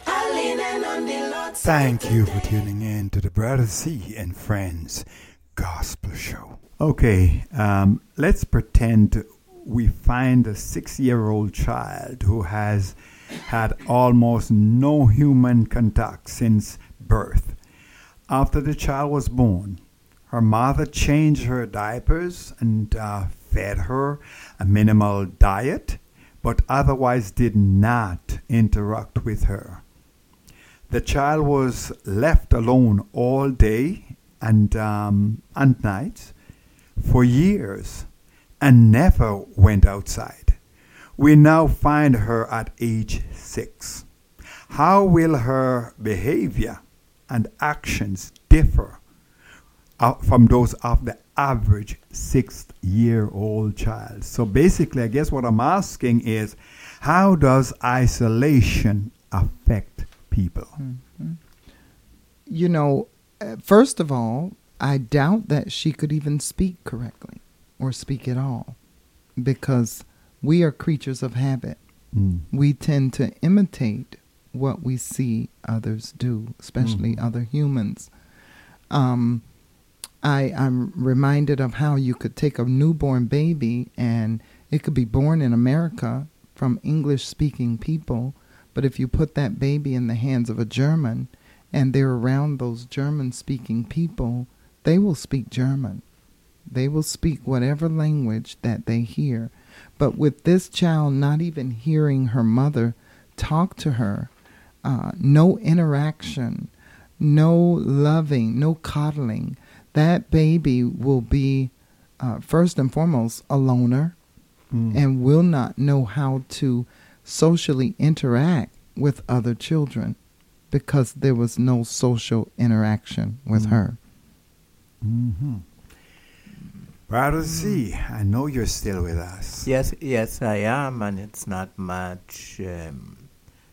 Thank you for tuning in to the Brother Z and Friends Gospel Show. Okay, um, let's pretend we find a six year old child who has had almost no human contact since birth. After the child was born, her mother changed her diapers and uh, fed her a minimal diet, but otherwise did not interact with her the child was left alone all day and, um, and night for years and never went outside. We now find her at age six. How will her behavior and actions differ uh, from those of the average six year old child? So basically, I guess what I'm asking is how does isolation affect people? Mm-hmm. You know, uh, first of all, I doubt that she could even speak correctly or speak at all because we are creatures of habit. Mm. We tend to imitate what we see others do, especially mm. other humans. Um, I, I'm reminded of how you could take a newborn baby and it could be born in America from English speaking people but if you put that baby in the hands of a German and they're around those German speaking people, they will speak German. They will speak whatever language that they hear. But with this child not even hearing her mother talk to her, uh, no interaction, no loving, no coddling, that baby will be, uh, first and foremost, a loner mm. and will not know how to socially interact with other children because there was no social interaction with her. Mm-hmm. Brother Z, I know you're still with us. Yes, yes, I am, and it's not much um,